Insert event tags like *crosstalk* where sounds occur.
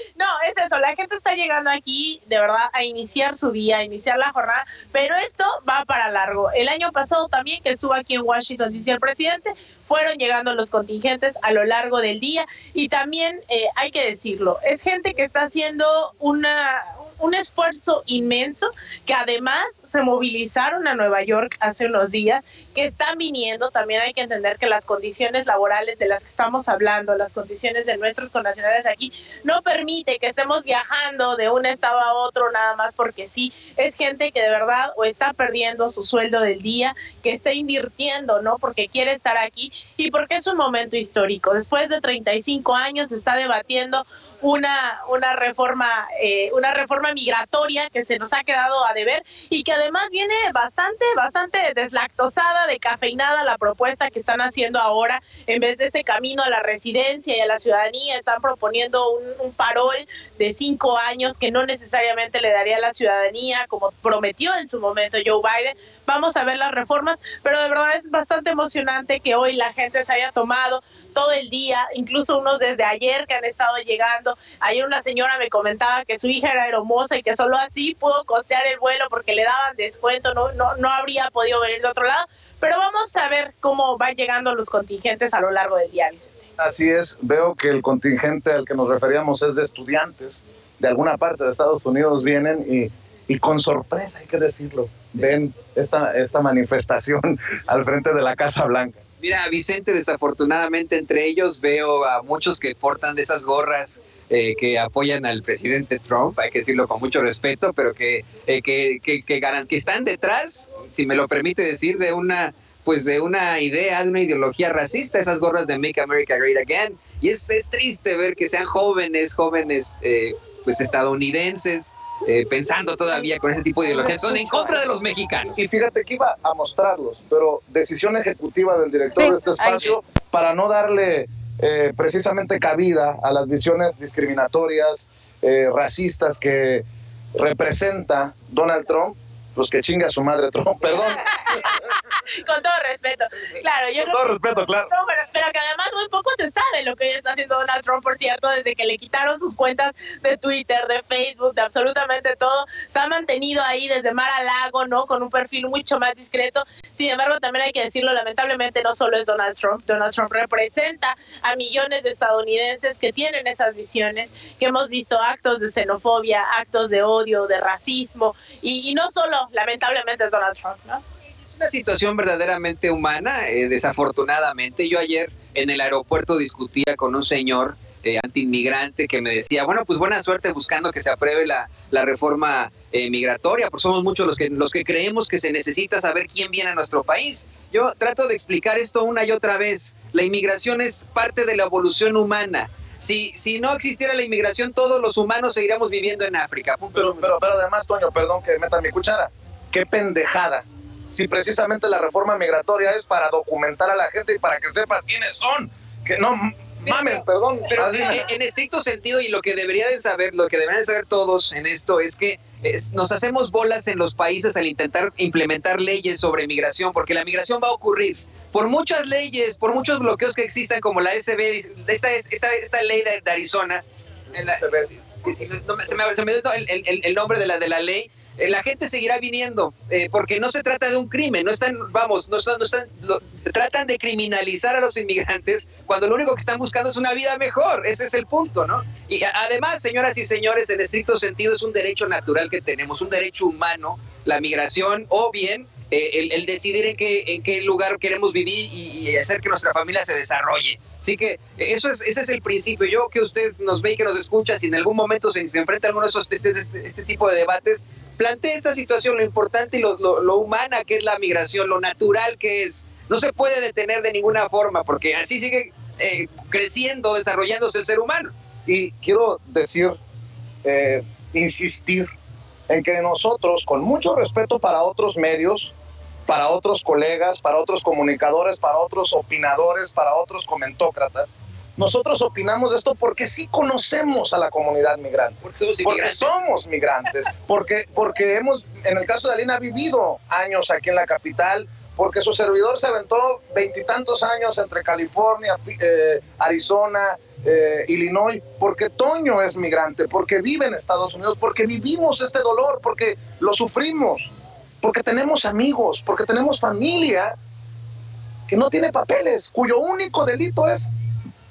no, es eso, la gente está llegando aquí, de verdad, a iniciar su día, a iniciar la jornada, pero esto va para largo. El año pasado también, que estuvo aquí en Washington, dice el presidente, fueron llegando los contingentes a lo largo del día y también eh, hay que decirlo, es gente que está haciendo una, un esfuerzo inmenso que además se movilizaron a Nueva York hace unos días, que están viniendo. También hay que entender que las condiciones laborales de las que estamos hablando, las condiciones de nuestros connacionales aquí, no permite que estemos viajando de un estado a otro nada más porque sí. Es gente que de verdad o está perdiendo su sueldo del día, que está invirtiendo, ¿no? Porque quiere estar aquí y porque es un momento histórico. Después de 35 años se está debatiendo una, una reforma, eh, una reforma migratoria que se nos ha quedado a deber y que además viene bastante, bastante deslactosada, decafeinada la propuesta que están haciendo ahora, en vez de este camino a la residencia y a la ciudadanía, están proponiendo un, un parol de cinco años que no necesariamente le daría a la ciudadanía, como prometió en su momento Joe Biden. Vamos a ver las reformas, pero de verdad es bastante emocionante que hoy la gente se haya tomado todo el día, incluso unos desde ayer que han estado llegando. Ayer una señora me comentaba que su hija era hermosa y que solo así pudo costear el vuelo porque le daban descuento, no, no, no habría podido venir de otro lado. Pero vamos a ver cómo van llegando los contingentes a lo largo del día, Así es, veo que el contingente al que nos referíamos es de estudiantes de alguna parte de Estados Unidos vienen y, y con sorpresa, hay que decirlo, ven esta, esta manifestación *laughs* al frente de la Casa Blanca. Mira, Vicente, desafortunadamente entre ellos veo a muchos que portan de esas gorras eh, que apoyan al presidente Trump, hay que decirlo con mucho respeto, pero que, eh, que, que, que, que están detrás, si me lo permite decir, de una pues de una idea, de una ideología racista, esas gorras de Make America Great Again. Y es, es triste ver que sean jóvenes, jóvenes eh, pues estadounidenses, eh, pensando todavía con ese tipo de ideología, son en contra de los mexicanos. Y fíjate que iba a mostrarlos, pero decisión ejecutiva del director de este espacio para no darle eh, precisamente cabida a las visiones discriminatorias, eh, racistas que representa Donald Trump, pues que chinga a su madre Trump, perdón. *laughs* Con todo respeto. Claro, yo Con todo respeto, claro. No, pero, pero que además muy poco se sabe lo que está haciendo Donald Trump, por cierto, desde que le quitaron sus cuentas de Twitter, de Facebook, absolutamente todo. Se ha mantenido ahí desde mar a lago, ¿no? Con un perfil mucho más discreto. Sin embargo, también hay que decirlo, lamentablemente no solo es Donald Trump. Donald Trump representa a millones de estadounidenses que tienen esas visiones, que hemos visto actos de xenofobia, actos de odio, de racismo. Y, no solo, lamentablemente, es Donald Trump, ¿no? una situación verdaderamente humana, eh, desafortunadamente. Yo ayer en el aeropuerto discutía con un señor eh, antiinmigrante que me decía, bueno, pues buena suerte buscando que se apruebe la, la reforma eh, migratoria, porque somos muchos los que, los que creemos que se necesita saber quién viene a nuestro país. Yo trato de explicar esto una y otra vez. La inmigración es parte de la evolución humana. Si, si no existiera la inmigración, todos los humanos seguiríamos viviendo en África. Punto Pero, pero, pero además, Toño, perdón que meta mi cuchara. Qué pendejada. Si precisamente la reforma migratoria es para documentar a la gente y para que sepas quiénes son. Que no mames, perdón. Pero en, en estricto sentido, y lo que debería de saber, lo que deberían de saber todos en esto es que es- nos hacemos bolas en los países al intentar implementar leyes sobre migración, porque la migración va a ocurrir. Por muchas leyes, por muchos bloqueos que existan, como la SB, esta, es- esta, esta ley de, de Arizona, en la- Se no me- se me, se me dio el, el- el nombre de la, de la ley, la gente seguirá viniendo, eh, porque no se trata de un crimen, no están, vamos, no están, no están, lo- tratan de criminalizar a los inmigrantes cuando lo único que están buscando es una vida mejor, ese es el punto, ¿no? Y además, señoras y señores, en estricto sentido es un derecho natural que tenemos, un derecho humano, la migración, o bien eh, el, decidir en qué, lugar queremos vivir y, hacer que nuestra familia se desarrolle. Así que eh, eso es, ese es el principio. Yo que usted nos ve y que nos escucha, si en algún momento se, se enfrenta a alguno de esos este, este- este tipo de debates, plantee esta situación, lo importante y lo, lo- lo humana que es la migración, lo natural que es. No se puede detener de ninguna forma, porque así sigue eh, creciendo, desarrollándose el ser humano. Y quiero decir, eh, insistir en que nosotros, con mucho respeto para otros medios, para otros colegas, para otros comunicadores, para otros opinadores, para otros comentócratas, nosotros opinamos de esto porque sí conocemos a la comunidad migrante. Porque somos Porque inmigrantes. somos migrantes, porque, porque hemos, en el caso de Alina, vivido años aquí en la capital, porque su servidor se aventó veintitantos años entre California, eh, Arizona, eh, Illinois, porque Toño es migrante, porque vive en Estados Unidos, porque vivimos este dolor, porque lo sufrimos, porque tenemos amigos, porque tenemos familia que no tiene papeles, cuyo único delito es